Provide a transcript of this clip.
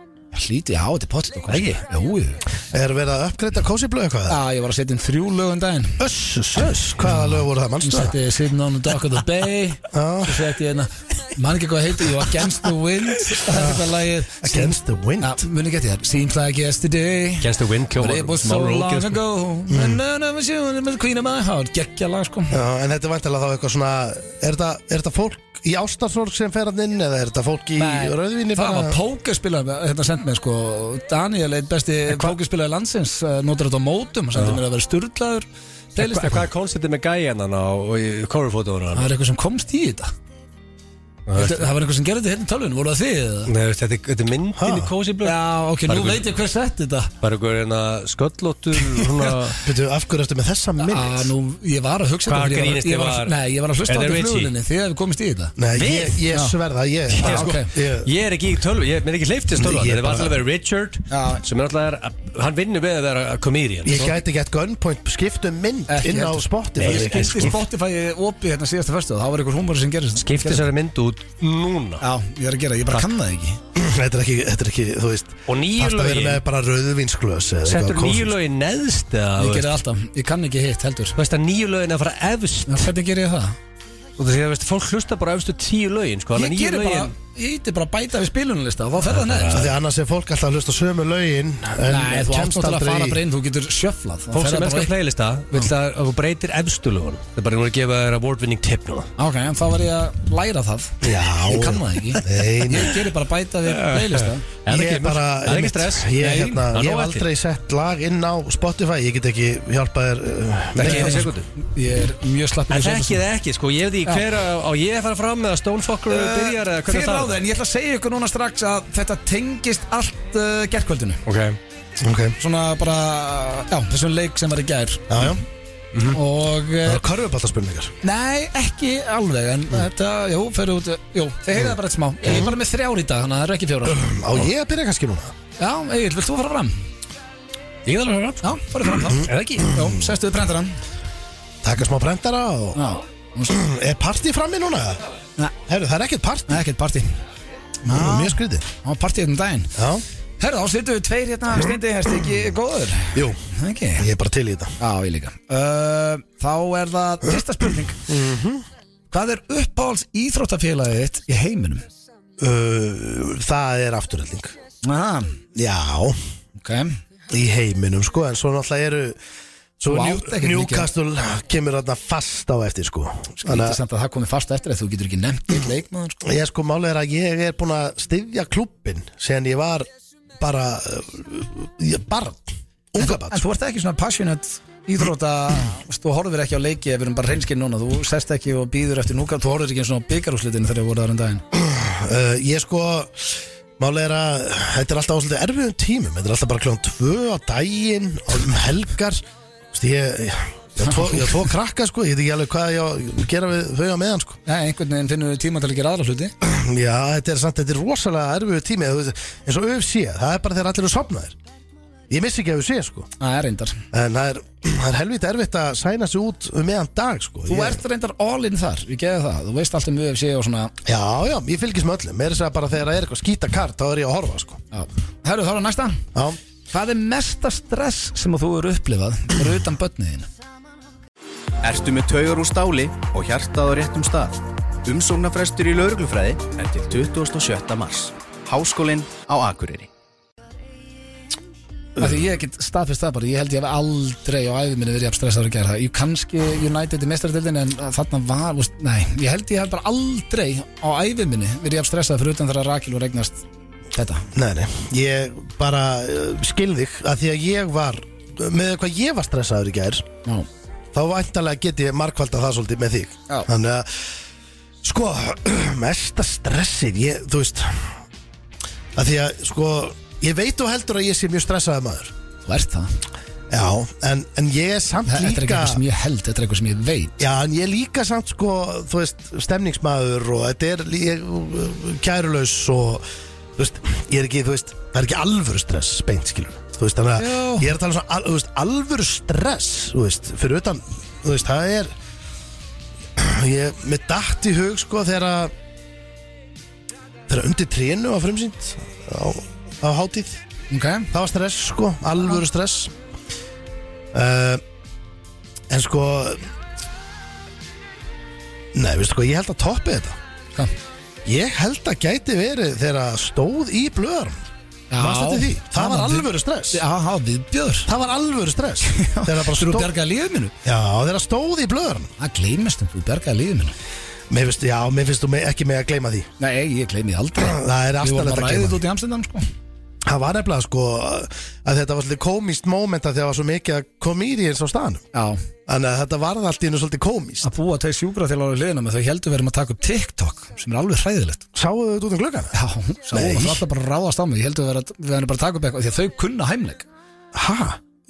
Hlítið á, þetta er pottet og kósí Jú, jú. Er verið að uppgreita Cozy Blue eitthvað? Já, ég var að setja inn þrjú lög um daginn Öss, öss, hvaða lög voru það Ég mannstu? setti Sitting on the Dock of the Bay Svo setti ég hérna Man ekki hvað heitir, ég var Against the Wind Það er þetta lagið Against the Wind Já, muni geti þér Seems like yesterday Against the wind But kjóma it was so long sko. ago And none of us you And it was the queen of my heart Gekkja lag sko Já, en þetta er vantilega þá eitthvað svona Er þetta, er þetta fólk í ástarsorg sem fer hann inn eða er þetta fólk í Nei, rauðvinni Það var pókerspilar, hérna send mér sko Daniel, einn besti pókerspilar landsins eh, notar þetta á mótum og sendir mér að vera styrlaður Hvað hvað er konceptið með hérna gæjan hann á Það kórufótóður? er eitthvað sem komst í þetta Þetta- Það var eitthvað sem gerði þetta hérna í tölvun, voru það þið? eða? Þetta er- þetta er myndin í kósi blöð Já, ok, Bara nú eitthvað- veit ég hver sett þetta Bara einhver hérna sköllóttur svona... Býtu, af hverju ertu með þessa Að mynd? Ah, nú, ég var að hugsa Hvað þetta fyrir ég grínist ég þið var? Nei, ég var að hlusta á Er þetta það í Richie? fluguninni Þið hefði komist í þetta Nei, ég, ég sverða, ég, Já, sko, ok. ég Ég er ekki í tölvu, ég mér er ekki hleyftist tölvu Nei, ég Þetta var bara- alltaf að vera Richard Já. sem er alltaf, að- hann vinnur við að vera comedian Ég gæti gett gunpoint, skiptum mynd Ekki inn á heldur. Spotify Ég Nei, en skipti sko- Spotify opið hérna síðasta fyrstu Það var eitthvað húmori sem gerist Skipti þessari mynd út núna Já, ég er að gera, það, ég bara kann það ekki vegna þetta er ekki, þetta er ekki þú veist Og nýju þarftu að vera lögin. með bara rauðvinsglös eða eitthvað Settur nýju kósí. lögin neðst Ég eða þú gerði veist, það alltaf, ég kann ekki hitt heldur Þú veist að nýju lögin að fara efst Já, Hvernig gerði ég það? Og þú veist, fólk hlusta bara efstu tíu lögin sko, Ég þannig að nýju gerði bara, lögin- ég ítti bara að bæta við spilunlista og þá fer það neðst Af Því að annars er fólk alltaf að hlusta á sömu lögin en Nei, þú átt kemst náttúrulega að aldrei fara í- bara inn, þú getur sjöflað Þá Fólk fer sem það elskar bara- playlista vil það að þú breytir efstu lögun Það er bara núna að gefa þér award winning tip núna Ok, en þá var ég að læra það Já. Ég kann það ekki Nei, nei. Ég gerði bara að bæta við playlista það Ég ekki- er bara það er ekki stress Ég, Nei, hérna, það er ég nóg hef eftir. aldrei sett lag inn á Spotify Ég get ekki hjálpað þér uh, Það er neitt annað, ekki sko. sekundu Ég er mjög slappur En þekki það ekki, sko, ég veit ekki Já. hver á á ég að fara fram með að Stonefucker Uh, byrjar eða hvernig Eh, Fyrir á það, en ég ætla að segja ykkur núna strax að þetta tengist allt uh, gerkvöldinu Ok Ok, Svona bara, já, þessum leik sem var í gær já, já Og, Það uh, Eh. eru körfuballarspurningar nei, ekki alveg Mm. En þetta, jú, fyrir út Jú, þið heyrið það bara eitt smá Ég er bara með þrjár í dag, þannig að það eru ekki fjórar Mm. Á ég að byrja kannski núna? Já, Egil, vilt þú fara fram? Ég þarf að fara fram Mm. Já, farið fram þá Er það ekki? Jú, sestuðu brendaran Taka smá brendara og Já, Er partí frammi núna? Nei. Herru, það er ekkert partí Nei, ekkert partí Það er mjög skrítið Það var partí hérna um daginn Já, Herra, þá slitum við tveir hérna Mm. Steindi, herst ekki góður jú, Það ekki ég er bara til í þetta Já, ég líka uh, Þá er það fyrsta spurning Mhm. Hvað er uppáhalds íþróttafélagið þitt í heiminum? uh, Það er afturhaldning Aha, Já, ok í heiminum sko En svo náttúrulega eru Svo Þú Njú- átt ekkert mikið. Newcastle kemur þarna fast á eftir sko Þannig Þannig að að samt að það komið fast eftir að þú getur ekki nefnt eitt leikmaður sko. ég sko málið er að ég er búin að styðja klubbin Sen ég var bara uh, ég- Barn, unga barn En þú ert ekki svona passionate íþrótta Þú horfir ekki á leiki ef við erum bara reynskinn núna Þú sest ekki og býður eftir núka Þú horfir ekki eins og byggarúslitinu þegar þú voru þar en daginn uh, Ég sko Málega er að þetta er alltaf á svolítið erfiðum tímum Þetta er alltaf bara kljóðan tvö á daginn um helgar Þú veist, Ég ég- ég á tvo, ég á tvo krakka sko Ég veit ekki alveg hvað ég á að gera við þau á meðan sko Nei, einhvern veginn finnum við tíma til að gera aðra hluti Já, þetta er samt, þetta er rosalega erfiðu tími þú veist, eins og UFC, það er bara þegar allir eru sopnaðir Ég missi ekki að UFC sko Það er reyndar En það er, það er helvítið erfitt að sæna sig út um meðan dag sko Þú ég, ert reyndar all in þar, ég geði það Þú veist allt um UFC og svona Já, já, ég fylgis með öllum Mér er þess að bara þegar það er eitthvað skýta kart, þá er ég að horfa sko Já. Herru, þá er það næsta Já, Hvað er mesta stress sem að þú eru upplifað fyrir utan börniðin? Ertu með taugar úr stáli og hjartað á réttum stað? Umsóknarfrestur í lauruglufræði er til 27. mars. Háskólinn á Akureyri. Af því ég get staðfist það bara, ég held ég hef aldrei á æfið minni verið jafn stressaður að gera það Ég kannski United í mestardeldin en uh, þarna var, úst, nei, ég held ég hef bara aldrei á æfið minni verið jafn stressaður fyrir utan þegar Rakel var eignast þetta Nei, nei, ég bara uh, skil þig að því að ég var með hvað ég var stressaður í gær Já, þá væntalega get ég markvalda það svolítið með þig Já. þannig að sko, mesta stressið ég, þú veist að því að sko, ég veit og heldur að ég sé mjög stressaður maður þú ert það Já, en, en ég er samt Þetta er ekki líka eitthvað sem ég held, þetta er eitthvað sem ég veit Já, en ég er líka samt sko, þú veist, stemningsmaður og þetta er lí- ég, uh, kærulaus og þú veist, ég er ekki, þú veist, það er ekki alvöru stress beint, skilur. Þú veist, þannig að Já. ég er að tala um svona, al, þú veist, alvöru stress, þú veist, fyrir utan, þú veist, það er, ég, mér datt í hug sko þegar að, þegar að undir trénu var frumsýnd á, á hátíð, okay. það var stress sko, alvöru stress uh, En sko Nei, veistu hvað, ég held að toppi þetta Hvað? Ég held að gæti verið þegar að stóð í blöðarum Já, Varstu eftir því? Það var við- alvöru stress Já, það var viðbjör Það var alvöru stress Þegar að bara Þú stóð, bjargaði lífið minu já, þegar að stóð í blöðarum Það gleymist um, þú bjargaði lífið minu Mér finnst, já, mér finnst þú me- ekki með að gleyma því Nei, ég gleymi því aldrei Það er Við aftalegt vorum að að gleyma ræða því. þetta út í Amstendam sko Það var nefnilega sko að þetta var svolítið komíst moment að því að það var svo mikið að komíriðins á staðanum Já Þannig að þetta varð allt í hennu svolítið komíst Að búa tveir sjúkraþjálfara í liðina með þau heldur við erum að taka upp TikTok sem er alveg hræðilegt Sáuðu þetta út um glöggana? Já, sá, Nei. það var alltaf bara að ráðast á mig ég heldur við erum, við erum bara að taka upp eitthvað því að þau kunna hæmleik Hæ?